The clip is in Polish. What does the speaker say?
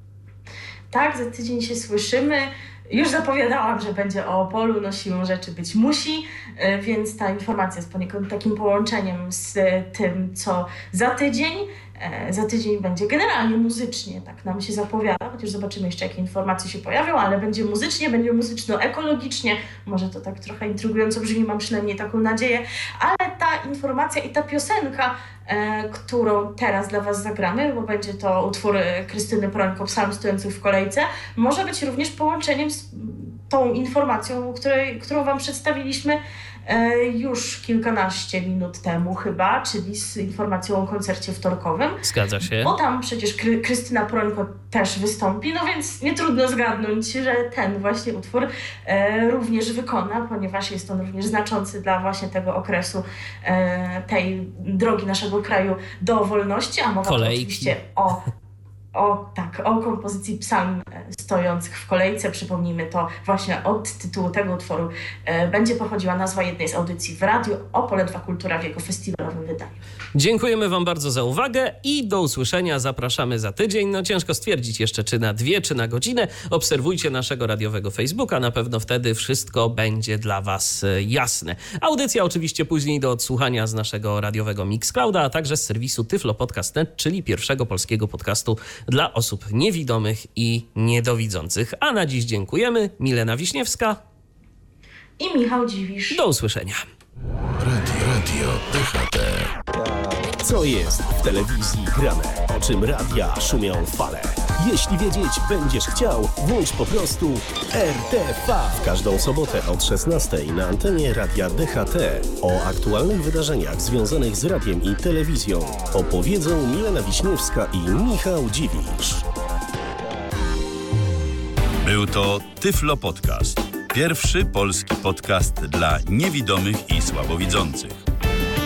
Tak, za tydzień się słyszymy. Już zapowiadałam, że będzie o Opolu, no siłą rzeczy być musi, e, więc ta informacja jest poniekąd takim połączeniem z tym, co za tydzień. E, za tydzień będzie generalnie muzycznie, tak nam się zapowiada, chociaż zobaczymy jeszcze, jakie informacje się pojawią, ale będzie muzycznie, będzie muzyczno-ekologicznie. Może to tak trochę intrygująco brzmi, mam przynajmniej taką nadzieję, ale ta informacja i ta piosenka, e, którą teraz dla Was zagramy, bo będzie to utwór Krystyny Prońko, Psalm stojących w kolejce, może być również połączeniem z tą informacją, której, którą Wam przedstawiliśmy e, już kilkanaście minut temu chyba, czyli z informacją o koncercie wtorkowym. Zgadza się. Bo tam przecież Kry Krystyna Prońko też wystąpi, no więc nie trudno zgadnąć, że ten właśnie utwór e, również wykona, ponieważ jest on również znaczący dla właśnie tego okresu e, tej drogi naszego kraju do wolności, a mowa oczywiście o o, tak, o kompozycji psalm e, stojących w kolejce. Przypomnijmy to właśnie od tytułu tego utworu e, będzie pochodziła nazwa jednej z audycji w radiu Opole 2 Kultura w jego festiwalowym wydaniu. Dziękujemy Wam bardzo za uwagę i do usłyszenia zapraszamy za tydzień. No ciężko stwierdzić jeszcze, czy na dwie, czy na godzinę. Obserwujcie naszego radiowego Facebooka, na pewno wtedy wszystko będzie dla Was e, jasne. Audycja oczywiście później do odsłuchania z naszego radiowego Mixclouda, a także z serwisu Tyflo Podcast.net, czyli pierwszego polskiego podcastu dla osób niewidomych i niedowidzących. A na dziś dziękujemy. Milena Wiśniewska i Michał Dziwisz. Do usłyszenia. Radio, radio DHT. Co jest w telewizji grane? O czym radia szumią fale? Jeśli wiedzieć będziesz chciał, włącz po prostu RTV. W każdą sobotę od 16 na antenie radia DHT o aktualnych wydarzeniach związanych z radiem i telewizją opowiedzą Milena Wiśniewska i Michał Dziwisz. Był to Tyflo Podcast. Pierwszy polski podcast dla niewidomych i słabowidzących.